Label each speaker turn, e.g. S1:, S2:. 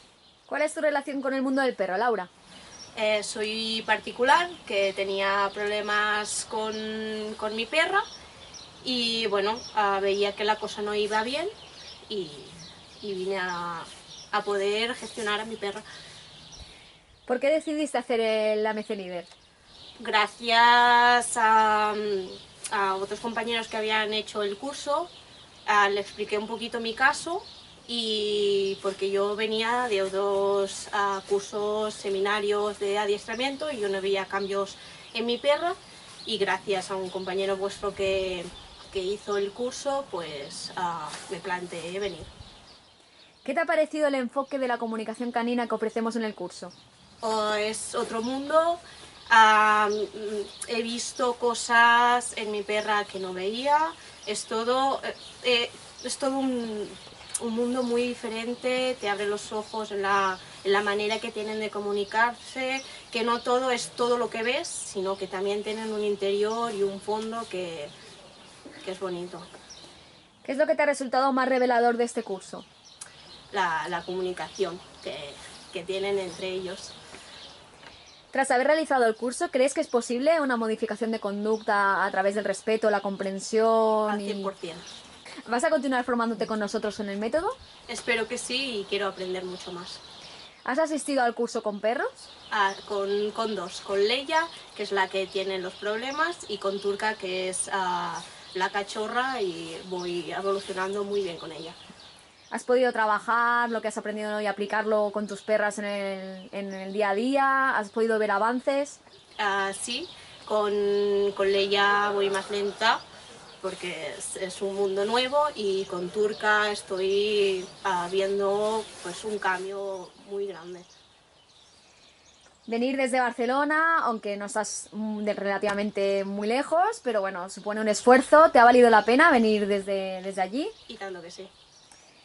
S1: ¿Cuál es tu relación con el mundo del perro, Laura?
S2: Eh, soy particular, que tenía problemas con, con mi perra y bueno, ah, veía que la cosa no iba bien y, y vine a, a poder gestionar a mi perra.
S1: ¿Por qué decidiste hacer el AMC Líder?
S2: Gracias a, a otros compañeros que habían hecho el curso, ah, le expliqué un poquito mi caso y porque yo venía de otros ah, cursos, seminarios de adiestramiento y yo no veía cambios en mi perra y gracias a un compañero vuestro que, que hizo el curso, pues ah, me planteé venir.
S1: ¿Qué te ha parecido el enfoque de la comunicación canina que ofrecemos en el curso?
S2: o es otro mundo. Mm, he visto cosas en mi perra que no veía. Es todo, eh, eh, es todo un, un mundo muy diferente. Te abre los ojos en la, en la manera que tienen de comunicarse. Que no todo es todo lo que ves, sino que también tienen un interior y un fondo que, que es bonito.
S1: ¿Qué es lo que te ha resultado más revelador de este curso?
S2: La, la comunicación que, que tienen entre ellos.
S1: Tras haber realizado el curso, ¿crees que es posible una modificación de conducta a través del respeto, la comprensión?
S2: Al
S1: y-
S2: 100%.
S1: ¿Vas a continuar formándote con nosotros en el método?
S2: Espero que sí y quiero aprender mucho más.
S1: ¿Has asistido al curso con perros?
S2: Ah, con, con dos, con Leia, que es la que tiene los problemas, y con Turca, que es ah, la cachorra, y voy evolucionando muy bien con ella.
S1: ¿Has podido trabajar lo que has aprendido y aplicarlo con tus perras en el, en el día a día? ¿Has podido ver avances?
S2: Ah, sí, con, con Leia voy más lenta, porque es, es un mundo nuevo, y con Turca estoy ah, viendo pues, un cambio muy grande.
S1: Venir desde Barcelona, aunque no estás mm, relativamente muy lejos, pero bueno, supone un esfuerzo. ¿Te ha valido la pena venir desde, desde allí?
S2: Y tanto que sí.